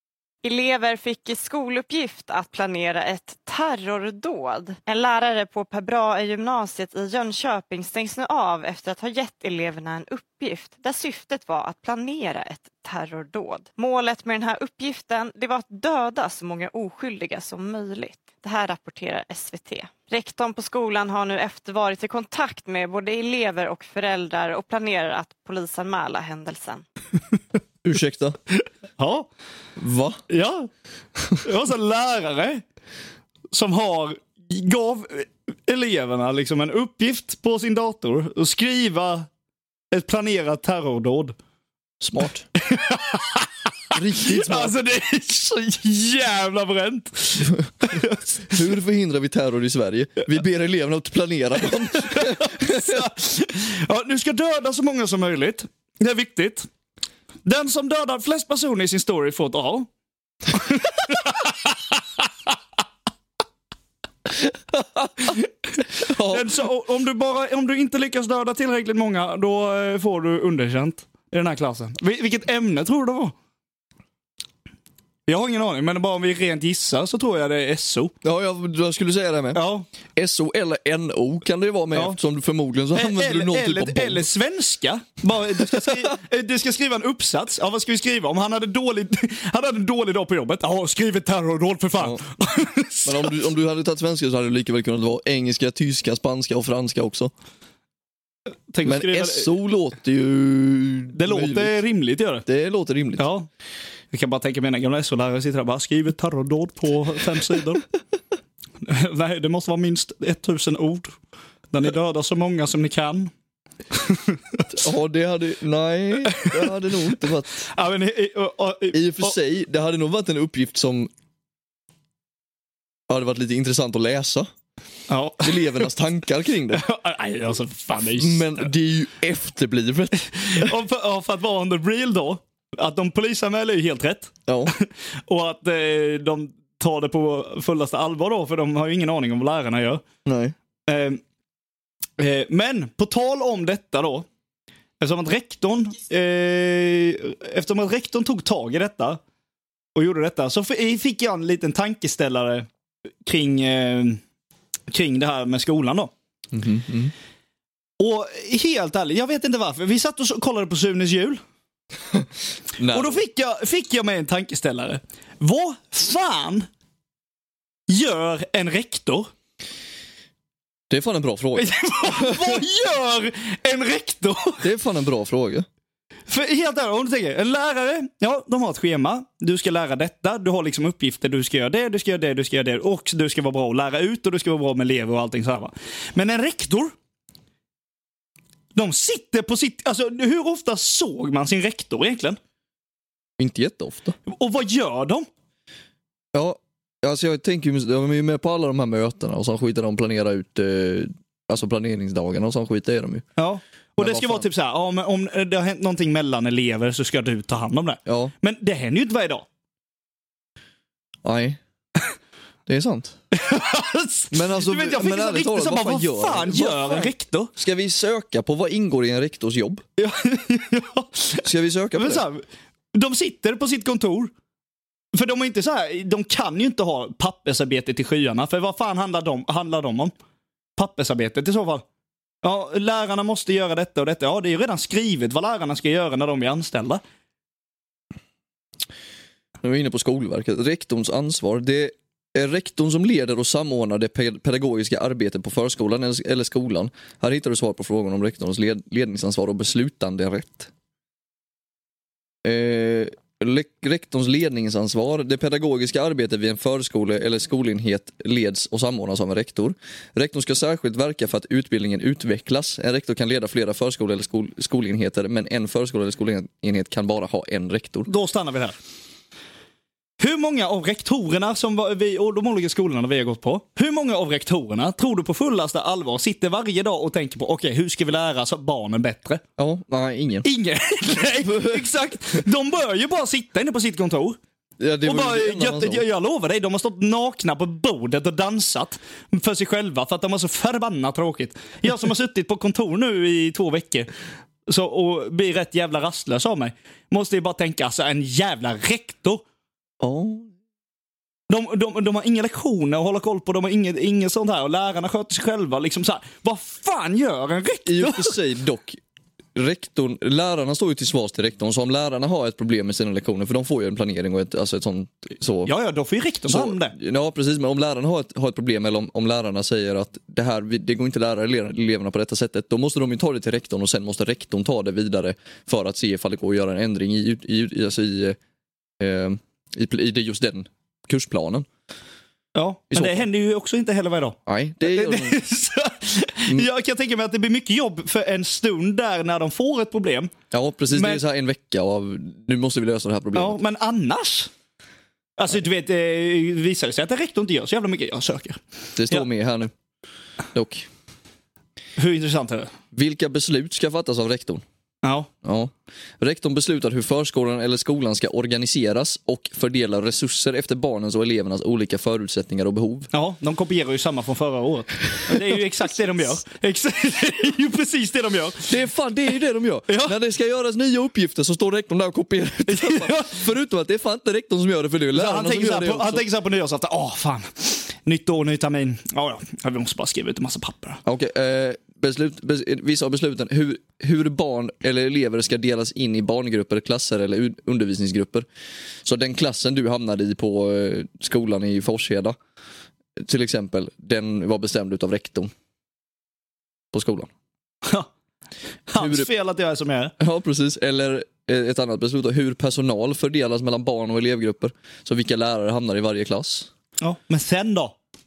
Elever fick i skoluppgift att planera ett terrordåd. En lärare på Per Brahe gymnasiet i Jönköping stängs nu av efter att ha gett eleverna en uppgift där syftet var att planera ett terrordåd. Målet med den här uppgiften det var att döda så många oskyldiga som möjligt. Det här rapporterar SVT. Rektorn på skolan har nu efter varit i kontakt med både elever och föräldrar och planerar att polisanmäla händelsen. Ursäkta? Ja, Va? ja. Det var så en lärare som har gav eleverna liksom en uppgift på sin dator att skriva ett planerat terrordåd. Smart. Riktigt smart. Alltså det är så jävla bränt. Hur förhindrar vi terror i Sverige? Vi ber eleverna att planera dem. ja, du ska döda så många som möjligt. Det är viktigt. Den som dödar flest personer i sin story får ett A. Ja. Den som- om, du bara, om du inte lyckas döda tillräckligt många, då eh, får du underkänt i den här klassen. Vil- vilket ämne tror du det var? Jag har ingen aning, men bara om vi rent gissar så tror jag det är SO. Ja, jag, jag skulle säga det med. Ja. SO eller NO kan det ju vara med Ja. eftersom du förmodligen så använder du Eller, någon eller, typ av bomb. eller svenska. Bara, du, ska skriva, eh, du ska skriva en uppsats. Ja, vad ska vi skriva? Om han hade, dåligt, han hade en dålig dag på jobbet. Ja, skriv ett terrordåd för fan. Men om du, om du hade tagit svenska så hade det lika väl kunnat vara engelska, tyska, spanska och franska också. Tänk att skriva- Men SO låter ju... det låter rimligt, gör det. Det låter rimligt. Ja. Jag kan bara tänka mig när gamla SO-lärare sitter där och bara skriver terrordåd på fem sidor. Nej, det måste vara minst 1000 ord. När ni dödar så många som ni kan. Ja, det hade... Nej, det hade nog inte varit... Ja, men, i, i, i, I och för sig, det hade nog varit en uppgift som hade varit lite intressant att läsa. ja. Elevernas tankar kring det. Nej, alltså fan det är ju Men det är ju efterblivet. Och för, ja, för att vara on the real då. Att de polisanmäler är ju helt rätt. Ja. Och att eh, de tar det på fullaste allvar då, för de har ju ingen aning om vad lärarna gör. Nej. Eh, eh, men på tal om detta då. Eftersom att rektorn, eh, eftersom att rektorn tog tag i detta och gjorde detta så f- fick jag en liten tankeställare kring, eh, kring det här med skolan då. Mhm, Och helt ärligt, jag vet inte varför. Vi satt och så- kollade på Sunes jul. Nej. Och då fick jag, fick jag mig en tankeställare. Vad fan gör en rektor? Det är fan en bra fråga. Vad gör en rektor? Det är fan en bra fråga. För helt ärligt, om du tänker, en lärare, ja, de har ett schema. Du ska lära detta, du har liksom uppgifter, du ska göra det, du ska göra det, du ska göra det. Och du ska vara bra att lära ut och du ska vara bra med elever och allting så här. Va? Men en rektor, de sitter på sitt... Alltså, hur ofta såg man sin rektor egentligen? Inte jätteofta. Och vad gör de? Ja, alltså jag tänker ju, de är ju med på alla de här mötena och så skiter de planera ut, eh, alltså planeringsdagarna och så skiter de ju. Ja. Och Men det ska vad vara fan. typ så här, ja, men om det har hänt någonting mellan elever så ska du ta hand om det. Ja, Men det händer ju inte varje dag. nej. Det är sant. Men alltså, du vet, jag fick en men sån ärligt rektor talat, som bara, vad gör- fan gör en rektor? Ska vi söka på vad ingår i en rektors jobb? Ja, Ska vi söka på men så det? här, de sitter på sitt kontor. För de är inte så här, de kan ju inte ha pappersarbete till skyarna. För vad fan handlar de, handlar de om? Pappersarbetet i så fall. Ja, lärarna måste göra detta och detta. Ja, det är ju redan skrivet vad lärarna ska göra när de är anställda. Nu är vi inne på Skolverket. Rektorns ansvar. Det är rektorn som leder och samordnar det pe- pedagogiska arbetet på förskolan eller- eller skolan. Här hittar du svar på frågan om rektorns led- ledningsansvar och beslutanderätt. Eh, le- rektorns ledningsansvar. Det pedagogiska arbetet vid en förskole eller skolenhet leds och samordnas av en rektor. Rektorn ska särskilt verka för att utbildningen utvecklas. En rektor kan leda flera förskole eller skol- skolenheter men en förskola eller skolenhet kan bara ha en rektor. Då stannar vi där. Hur många av rektorerna som var, vi, och de olika skolorna vi har gått på, hur många av rektorerna tror du på fullaste allvar sitter varje dag och tänker på okej, hur ska vi lära så barnen bättre? Ja, nej, ingen. Ingen! Nej, exakt! De bör ju bara sitta inne på sitt kontor. Ja, det Och var bara, ju en annan jag, sak. jag, jag lovar dig, de har stått nakna på bordet och dansat för sig själva för att de har så förbannat tråkigt. Jag som har suttit på kontor nu i två veckor så, och blir rätt jävla rastlös av mig. Måste ju bara tänka, alltså en jävla rektor. Ja. De, de, de har inga lektioner att hålla koll på, de har inget, inget sånt här och lärarna sköter sig själva. Liksom så här. Vad fan gör en rektor? I och för sig dock, rektorn, lärarna står ju till svars till rektorn, så om lärarna har ett problem med sina lektioner, för de får ju en planering och ett, alltså ett sånt... Så, Ja, ja, då får ju rektorn ta hand om så, det. ja, precis. Men om lärarna har ett, har ett problem eller om, om lärarna säger att det här, vi- det går inte att lära ele- eleverna på detta sättet, då måste de ju ta det till rektorn och sen måste rektorn ta det vidare för att se ifall det går att göra en ändring i, ut- i, ut- i, alltså i, eh, i, pl- i det- just den kursplanen. Ja, men så det fall. händer ju också inte heller varje dag. Nej, det gör de inte. Så, jag kan tänka mig att det blir mycket jobb för en stund där när de får ett problem. Ja, precis. det är Men- så här en vecka av nu måste vi lösa det här problemet. Ja, men annars? Alltså du vet, eh, visar det sig att en rektor inte gör så jävla mycket, jag söker. Det står Ja. med här nu. Dock. Hur intressant är det? Vilka beslut ska fattas av rektorn? Ja. Ja. Rektorn beslutar hur förskolan eller skolan ska organiseras och fördelar resurser efter barnens och elevernas olika förutsättningar och behov. ja, de kopierar ju samma från förra året. Det är ju exakt det de gör. Exakt, det är ju precis det de gör. Det är, fan, det är ju det de gör. Ja. När det ska göras nya uppgifter så står rektorn där och kopierar ut Ja. allt. Förutom att det är fan inte rektorn som gör det, för det är Så han, lärarna som tänker så gör här det på, han också. tänker så här på nyårsafton, åh fan. Nytt år, ny termin. Ja, ja, vi måste bara skriva ut en massa papper. Okej, eh, beslut, bes, vissa av besluten. Hur, hur barn eller elever ska delas in i barngrupper, klasser eller un- undervisningsgrupper. Så den klassen du hamnade i på eh, skolan i Forsheda till exempel, den var bestämd utav rektorn på skolan. Hans Hur- fel att jag är som jag är. Ja, precis. Eller eh, ett annat beslut då, hur personal fördelas mellan barn och elevgrupper. Så vilka lärare hamnar i varje klass. Ja. Men sen då?